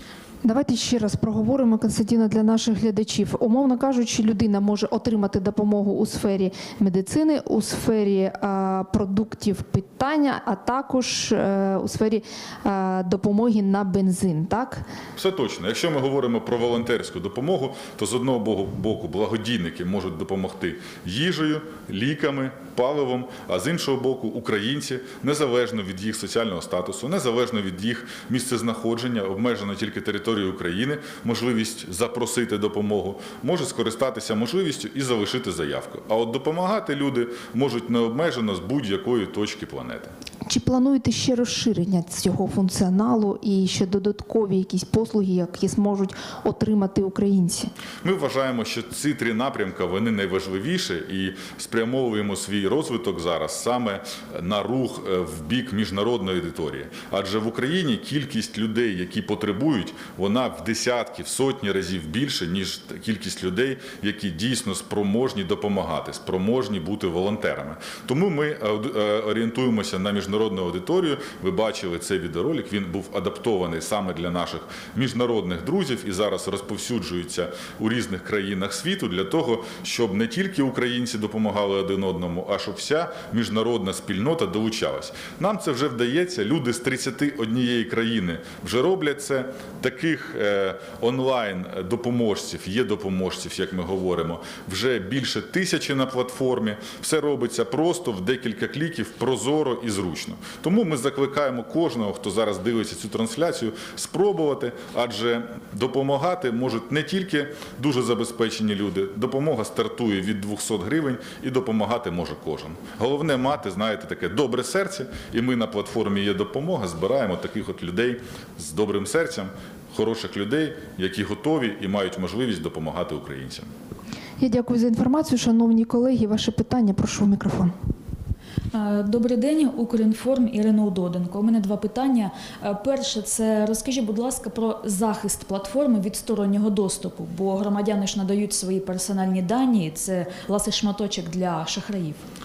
Давайте ще раз проговоримо Константіна для наших глядачів. Умовно кажучи, людина може отримати допомогу у сфері медицини, у сфері а, продуктів питання, а також е, у сфері е, допомоги на бензин. Так Все точно. Якщо ми говоримо про волонтерську допомогу, то з одного боку благодійники можуть допомогти їжею, ліками, паливом, а з іншого боку, українці, незалежно від їх соціального статусу, незалежно від їх місцезнаходження, обмежено тільки територією України, можливість запросити допомогу, можуть скористатися можливістю і залишити заявку. А от допомагати люди можуть необмежено з будь-якої точки планети. чи плануєте ще розширення цього функціоналу і ще додаткові якісь послуги, які зможуть отримати українці? Ми вважаємо, що ці три напрямки вони найважливіші і спрямовуємо свій розвиток зараз саме на рух е, в бік міжнародної аудиторії. Адже в Україні кількість людей, які потребують, вона в десятки, в сотні разів більше, ніж кількість людей, які дійсно спроможні допомагати, спроможні бути волонтерами. Тому ми е, орієнтуємося на міжнародну аудиторію. Ви бачили цей відеоролик. Він був адаптований саме для наших міжнародних друзів і зараз розповсюджується у різних країнах світу для того, щоб не тільки українці допомагали один одному, а щоб вся міжнародна спільнота долучалась. Нам це вже вдається. Люди з 31 країни вже роблять це. Таких е, онлайн допоможців, є допоможців, як ми говоримо, вже більше тисячі на платформі. Все робиться просто в декілька кліків, прозоро і зручно. Тому ми закликаємо кожного, хто зараз дивиться цю трансляцію, спробувати, адже допомагати можуть не тільки дуже забезпечені люди. Допомога стартує від 200 гривень і допомагати може кожен. Головне мати, знаєте, таке добре серце, і ми на платформі є допомога. Збираємо таких от людей з добрим серцем, хороших людей, які готові і мають можливість допомагати українцям. Я дякую за інформацію. Шановні колеги, ваше питання, прошу мікрофон. Е, Добрий день, Укрінформ Ірина Удоденко. У мене два питання. Е, Перше, це розкажіть, будь ласка, про захист платформи від стороннього доступу, бо громадяни ж надають свої персональні дані. Це власне шматочок для шахраїв.